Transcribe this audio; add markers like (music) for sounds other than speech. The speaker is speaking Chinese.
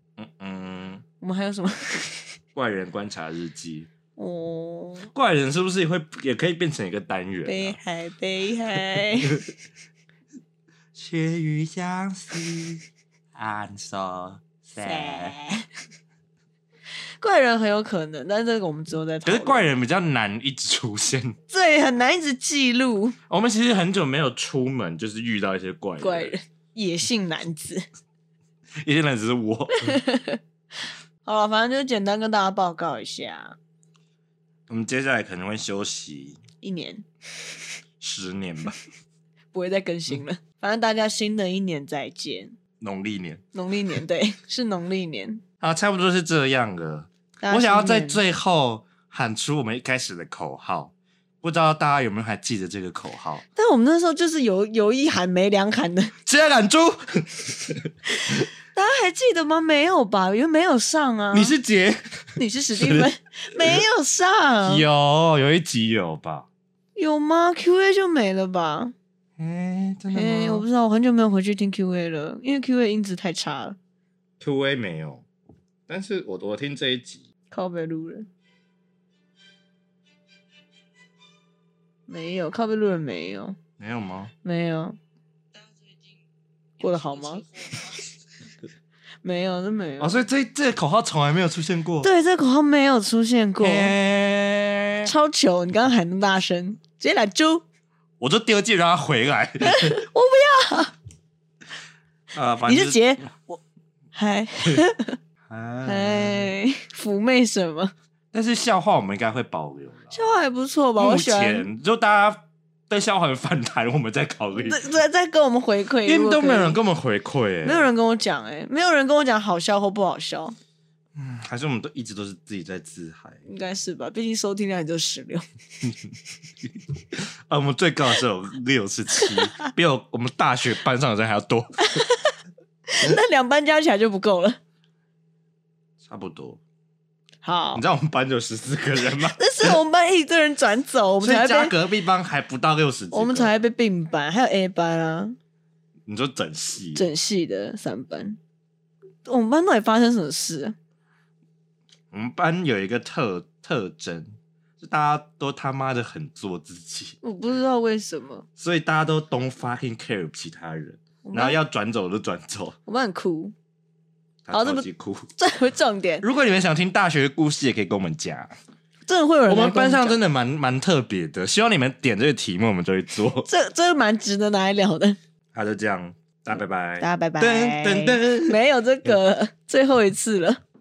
嗯嗯，我们还有什么？ (laughs) 怪人观察日记，哦，怪人是不是也会也可以变成一个单北元、啊？海 (laughs) 北海，血雨相思，I'm so 怪人很有可能，但是这个我们之后再讨可是论。怪人比较难一直出现。 (laughs) 这也很难一直记录我们其实很久没有出门，就是遇到一些怪人。怪人，野性男子。一些人只是我。 (laughs) 好了，反正就简单跟大家报告一下，我们接下来可能会休息一年十年 (laughs) 吧，不会再更新嗯了。反正大家新的一年再见，农历年农历年对，是农历年。啊，差不多是这样了。大家我想要在新年最后喊出我们一开始的口号，不知道大家有没有还记得这个口号？但我们那时候就是有有一喊没两喊的，直接懒猪，大家还记得吗？没有吧？因为没有上啊。你是杰？你是史蒂芬，没有上，有有一集有吧？有吗？Q&A 就没了吧？哎、真哎、我不？知道，我很久没有回去听 Q&A 了，因为 Q&A 音质太差了。突 A 没有，但是我我听这一集，靠背路人没有，靠背路人没有，没有吗？没有。过得好吗？ (laughs) 没有，真没有。哦，所以这这个口号从来没有出现过。嗯对，这口号没有出现过，哎 (laughs) 超糗！你刚刚喊那么大声，直接来揪。我就丢进让他回来。 (laughs) 我 (laughs) 不要。啊，反你正是杰，我嗨哎，嗨，妩媚什么？但是笑话我们应该会保留啦。笑话还不错吧？我目喜欢。前就大家对笑话的反弹，我们在考虑，再再再跟我们回馈，因为如果都没有可以人跟我们回馈、欸，没有人跟我讲哎、没有人跟我讲好笑或不好笑，嗯，还是我们都一直都是自己在自嗨。应该是吧？毕竟收听量也就十六， (laughs) 啊，我们最高的时候有六十 (laughs) 七，比我我们大学班上的人还要多，那两班加起来就不够了。差不多。好？你，知道我们班就十四个人吗但是我们班一堆人转 (laughs) 走，我们所以才加会被隔壁班还不到六十，我们才会被并班，还有 A 班啊，你说整戏，整系的三班。我们班到底发生什么事、啊？我们班有一个特特征，就大家都他妈的很做自己， (laughs) 我不知道为什么，所以大家都 don't fucking care 其他人，我们然后班要转走就转走，我们很哭，他哦好这超不级酷。这不是重点，如果你们想听大学故事，也可以跟我们讲。真的会有人我们来跟班上讲。真的蛮蛮特别的，希望你们点这个题目，我们就会做这这蛮值得拿来聊的，那就这样，大家拜大拜，家拜拜。噔嗯噔噔，没有这个，最后一次了，